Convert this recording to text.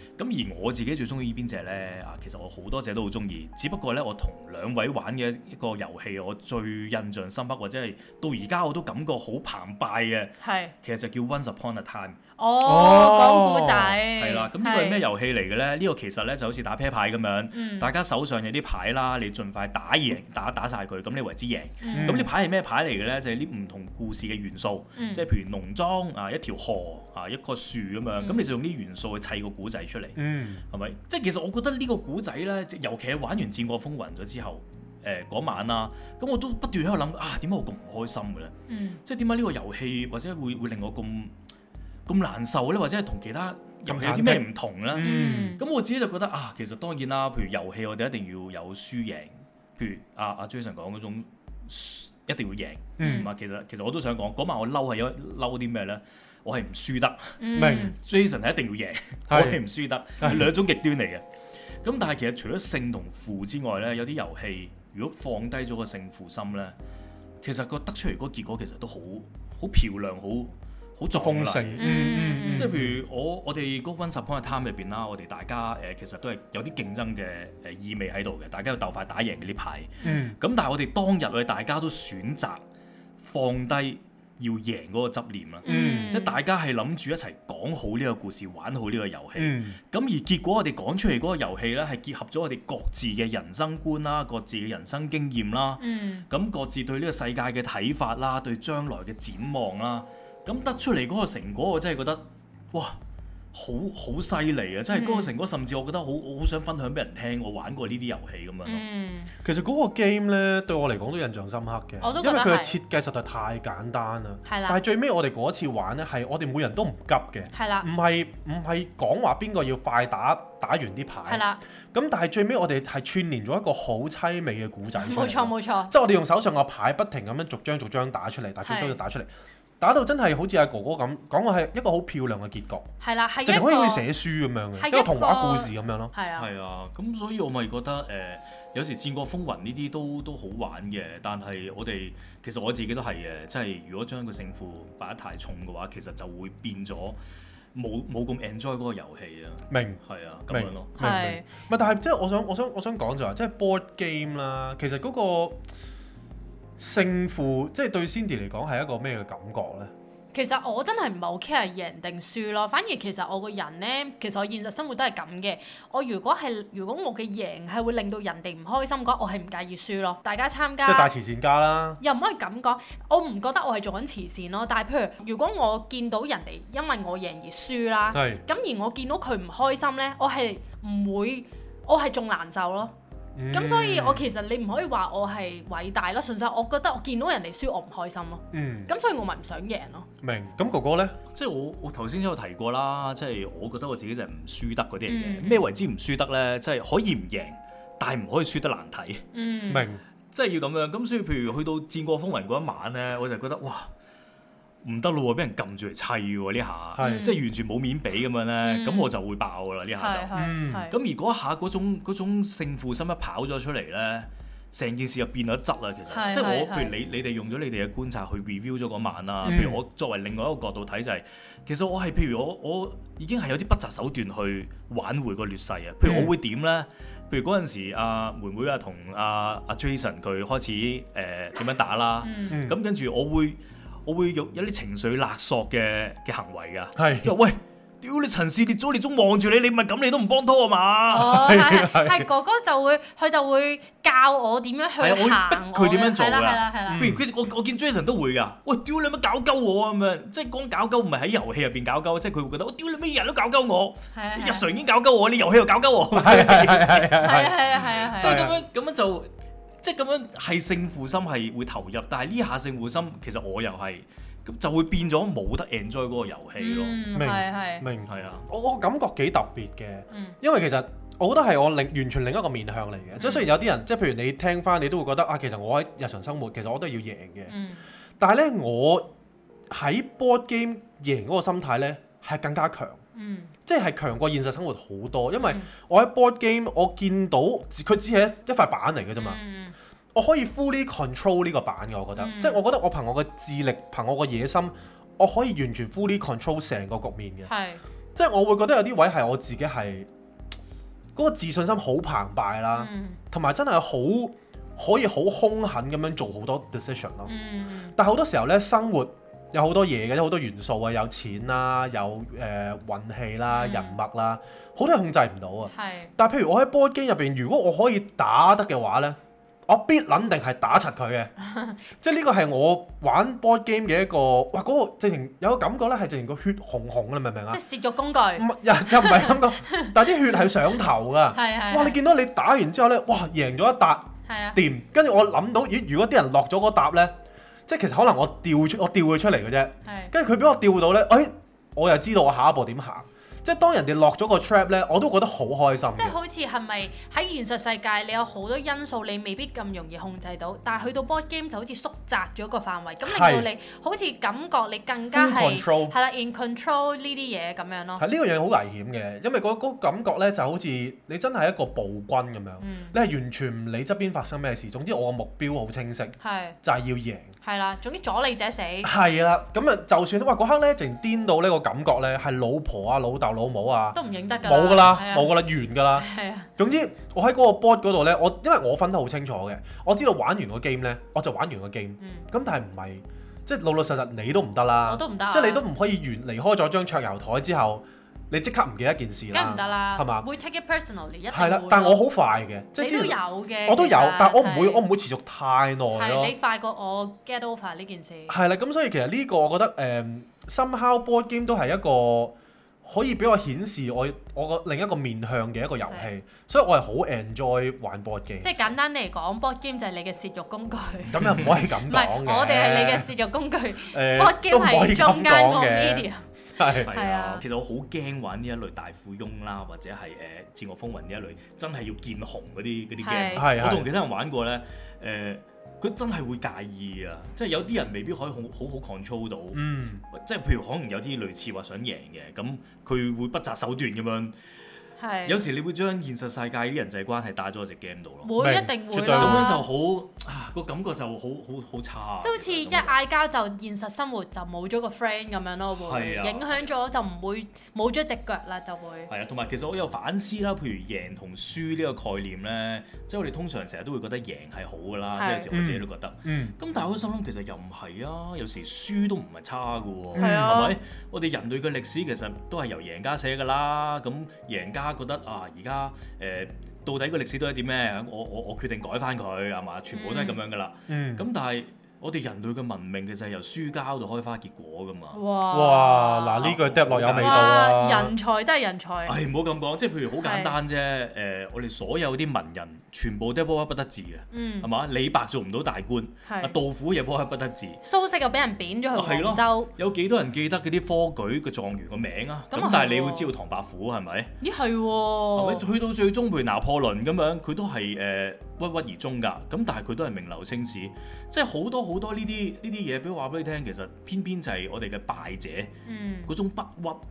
咁而我自己最中意邊只呢？啊，其實我好多隻都好中意，只不過呢，我同兩位玩嘅一個遊戲，我最印象深刻或者係到而家我都感覺好澎湃嘅，係。其實就叫 Once Upon a Time，哦，講古仔。係係啦。咁呢個係咩遊戲嚟嘅呢？呢個其實呢就好似打啤牌咁樣，大家手上有啲牌啦，你盡快打贏打打晒佢，咁你為之贏。咁呢牌係咩牌嚟嘅呢？就係啲唔同故事嘅元素，嗯即係譬如農莊啊、一條河啊、一個樹咁樣，咁你就用啲元素去砌個古仔出嚟。嗯，係咪？即係其實我覺得呢個古仔呢，即係尤其係玩完《戰國風雲》咗之後，誒、嗰晚啦、咁我都不斷喺度諗啊，點解我咁唔開心嘅咧？嗯即係點解呢個遊戲或者會會令我咁咁難受呢？或者係同其他遊戲有啲咩唔同呢？嗯咁、我自己就覺得啊，其實當然啦，譬如遊戲我哋一定要有輸贏，譬如阿阿 Jason 講嗰種輸一定要贏，嗯咁啊、其實其實我都想講嗰晚我嬲係因為嬲啲咩呢？我係唔輸得。嗯明， Jason 係一定要贏，我係係唔輸得，兩種極端嚟嘅。咁但係其實除咗勝同負之外咧，有啲遊戲如果放低咗個勝負心咧，其實個得出嚟嗰個結果其實都好好漂亮，好好壯豐盛，麗。嗯嗯，即係譬如我我哋嗰個 Once Upon a Time 入邊啦，我哋大家誒、呃其實都係有啲競爭嘅誒意味喺度嘅，大家要鬥快打贏嘅呢排。嗯咁但係我哋當日我哋大家都選擇放低要贏嗰個執念啦。嗯即係大家係諗住一齊講好呢個故事，玩好呢個遊戲。咁、嗯而結果我哋講出嚟嗰個遊戲呢，係結合咗我哋各自嘅人生觀啦、各自嘅人生經驗啦、嗯咁各自對呢個世界嘅睇法啦、對將來嘅展望啦，咁得出嚟嗰個成果，我真係覺得哇，好好犀利啊！真係嗰嗯個成果，甚至我覺得好我好想分享俾人聽，我玩過呢啲遊戲咁樣咯。嗯，其實嗰個 game 咧對我嚟講都印象深刻嘅，我都覺因得為佢嘅係設計實在太簡單啦。係啦但係最尾我哋嗰次玩咧係我哋每人都唔急嘅，係啦唔係唔係講話邊個要快打打完啲牌。係。啦，咁但係最尾我哋係串連咗一個好凄美嘅古仔出嚟。冇錯冇錯，即係我哋用手上個牌不停咁樣逐張逐張打出嚟，打出係張就打出嚟，打到真係好似阿哥哥咁講話係一個好漂亮嘅結局，係啦，係直一情可以好似個寫書咁樣嘅，係一一個個童話故事咁樣咯。係啊，係啊，咁所以我咪覺得誒、呃有時戰國風雲呢啲都都好玩嘅，但係我哋其實我自己都係嘅，即係如果將個勝負擺得太重嘅話，其實就會變咗冇冇咁 enjoy 嗰個遊戲啊。明。係啊，咁明樣咯。明唔明係唔係，但係即係我想我想我想講就係即係 board game 啦，其實嗰個勝負即係對 Cindy 嚟講係一個咩嘅感覺咧？其實我真係唔係好 care 贏定輸咯，反而其實我個人呢，其實我現實生活都係咁嘅。我如果係如果我嘅贏係會令到人哋唔開心嘅話，我係唔介意輸咯。大家參即係大加。慈善家啦，又唔可以咁講，我唔覺得我係做緊慈善咯。但係譬如如果我見到人哋因為我贏而輸啦，係咁而我見到佢唔開心呢，我係唔會，我係仲難受咯。咁咁所以我其實你唔可以話我係偉大咯，純粹我覺得我見到人哋輸我唔開心咯，嗯咁所以我咪唔想贏咯。明咁哥哥咧，即係我我頭先都有提過啦，即係我覺得我自己就係唔輸得嗰啲嚟嘅。嗯咩、為之唔輸得呢？即係可以唔贏，但係唔可以輸得難睇。嗯，明即係要咁樣。咁所以譬如去到戰國風雲嗰一晚咧，我就覺得哇唔得咯喎，俾人撳住嚟砌喎係呢下，即係完全冇面俾咁樣咧，咁、我就會爆噶啦呢下係就。嗯係係。咁而嗰一下嗰種嗰種勝負心一跑咗出嚟咧，成件事就變咗質啦。其實，係即係我係譬如你你哋用咗你哋嘅觀察去 review 咗嗰晚啦。嗯譬如我作為另外一個角度睇就係、其實我係譬如我我已經係有啲不擇手段去挽回個劣勢啊。譬嗯如我會點咧？譬如嗰陣時，阿、妹妹啊同阿阿 Jason 佢開始誒點、樣打啦，嗯咁跟住我會我會有有啲情緒勒索嘅嘅行為㗎，啊係即係喂屌你陳氏跌咗，你仲望住你，你咪咁你都唔幫拖啊嘛？哦，係係係係係哥哥就會佢就會教我點樣係啊去我要逼行佢點樣嘅做係啦㗎係啦係啦，譬如佢我我見 Jason 都會㗎，喂屌你乜搞鳩我啊咁樣，即係講搞鳩唔係喺遊戲入邊搞鳩，啊即係佢會覺得我屌你乜人都搞鳩我，係啊係啊日常已經搞鳩我，你遊戲又搞鳩我，係係係係係係。啊係啊係啊即係啊，係咁樣咁樣就即係咁樣係勝負心係會投入，但係呢下勝負心其實我又係咁就會變咗冇得 enjoy 嗰個遊戲咯，嗯明係係明係啊，我我感覺幾特別嘅，嗯因為其實我覺得係我另完全另一個面向嚟嘅，即係雖然有啲人即係譬如你聽翻，你都會覺得啊，其實我喺日常生活其實我都係要贏嘅，嗯但係咧我喺 board game 贏嗰個心態咧係更加強。嗯即係強過現實生活好多，因為我喺 board game 我見到只佢只係一塊板嚟嘅啫嘛，嗯我可以 fully control 呢個板嘅，我覺得，嗯即係我覺得我憑我嘅智力，憑我嘅野心，我可以完全 fully control 成個局面嘅。嗯係即係我會覺得有啲位係我自己係嗰個自信心好澎湃啦，嗯同埋真係好可以好兇狠咁樣做好多 decision 咯。嗯但係好多時候咧，生活有好多嘢嘅，有好多元素啊，有錢啦，有誒、呃、運氣啦、嗯人脈啦，好多嘢控制唔到啊。係但係譬如我喺 board game 入邊，如果我可以打得嘅話咧，我必撚定係打柒佢嘅。 即係呢個係我玩 board game 嘅一個，哇！嗰、個直情有個感覺咧，係直情個血紅紅，你明唔明啊即係？泄慾工具，唔係係又又唔係咁 講，但係啲血係上頭㗎。係哇！你見到你打完之後咧，哇！贏咗一笪。係啊掂，跟住我諗到，咦？如果啲人落咗嗰沓咧，即係其實可能我調出，我調佢出嚟嘅啫。係。跟住佢俾我調到咧，哎，我又知道我下一步點行。即係當人哋落咗個 trap 咧，我都覺得好開心嘅。即係好似係咪喺現實世界你有好多因素你未必咁容易控制到，但係去到 board game 就好似縮窄咗個範圍，咁令係到你好似感覺你更加 Full 係 control 係啦 in control 呢啲嘢咁樣咯。係呢個樣好危險嘅，因為嗰嗰感覺咧就好似你真係一個暴君咁樣，嗯你係完全唔理側邊發生咩事。總之我個目標好清晰，係就係要贏。係啦，總之阻你者死。係啦，咁啊，就算哇嗰刻咧，直情顛到呢個感覺咧，係老婆啊、老豆、老母啊，都唔認得㗎啦，冇㗎啦係啊，冇㗎啦，完㗎啦。係啊，總之，我喺嗰個 board 嗰度呢，我因為我分得好清楚嘅，我知道玩完個 game 呢，我就玩完個 game。嗯，咁但係唔係，即係老老實實你都唔得我啦，都唔得啊，即係你都唔可以完離開咗張桌遊台之後，你即刻唔記得一件事梗係唔得啦，啦，係嘛會 take it personally 一定係啦會。但係我好快嘅，即係你之都前有嘅，我都有，其實但係我唔會，係我唔會持續太耐係咯你。快過我 get over 呢件事，係啦，咁所以其實呢個我覺得誒，somehow board game 都係一個可以俾我顯示我我個另一個面向嘅一個遊戲，所以我係好 enjoy 玩 board game 即。係簡單嚟講，board game 就係你嘅泄慾工具。咁又唔可以咁唔係講，我哋係你嘅泄慾工具 誒 ，board game 係中間個 media。係係係啊啊，其實我好驚玩呢一類大富翁啦，或者係誒、呃、自我風雲呢一類，真係要見紅嗰啲嗰啲係 game。係我同係其他人玩過咧，誒、佢真係會介意啊！即係有啲人未必可以好好好 control 到，嗯即係譬如可能有啲類似話想贏嘅，咁佢會不擇手段咁樣。係有時你會將現實世界啲人際關係帶咗去隻 game 度咯，會明一定絕會對咁樣啦。就好啊個感覺就好好好差啊。即係好似一嗌交就現實生活就冇咗個 friend 咁樣咯，會係啊影響咗就唔會冇咗只腳啦，就會係啊，同埋其實我有反思啦，譬如贏同輸呢個概念呢，即係我哋通常成日都會覺得贏係好㗎啦，即係係有時我自己都覺得。咁、嗯，但係我心諗其實又唔係啊，有時輸都唔係差㗎喎，係啊係咪？我哋人類嘅歷史其實都係由贏家寫㗎啦，咁贏家覺得啊，而家誒到底個歷史都係點咩？我我我決定改翻佢係嘛，全部都係咁樣㗎啦。嗯咁、但係我哋人類嘅文明其實係由輸交到開花結果㗎嘛。哇哇！嗱呢句掉落有味道啊哇啦，人才真係人才，唉，唔好咁講，即係譬如好簡單啫。誒、我哋所有啲文人全部都係波不得志嘅，嗯係嘛、李白做唔到大官，啊係杜甫又波不得志。蘇軾又俾人貶咗係去咯杭州，有幾多人記得嗰啲科舉嘅狀元個名啊？咁咁啊係但係你喎哦會知道唐伯虎係咪？咦係係咪、喎，去到最終，譬如拿破崙咁樣，佢都係誒、呃鬱鬱而終㗎。咁但係佢都係名留青史，即係好多好多呢啲呢啲嘢，俾我話俾你聽，其實偏偏就係我哋嘅敗者嗯嗰種不屈，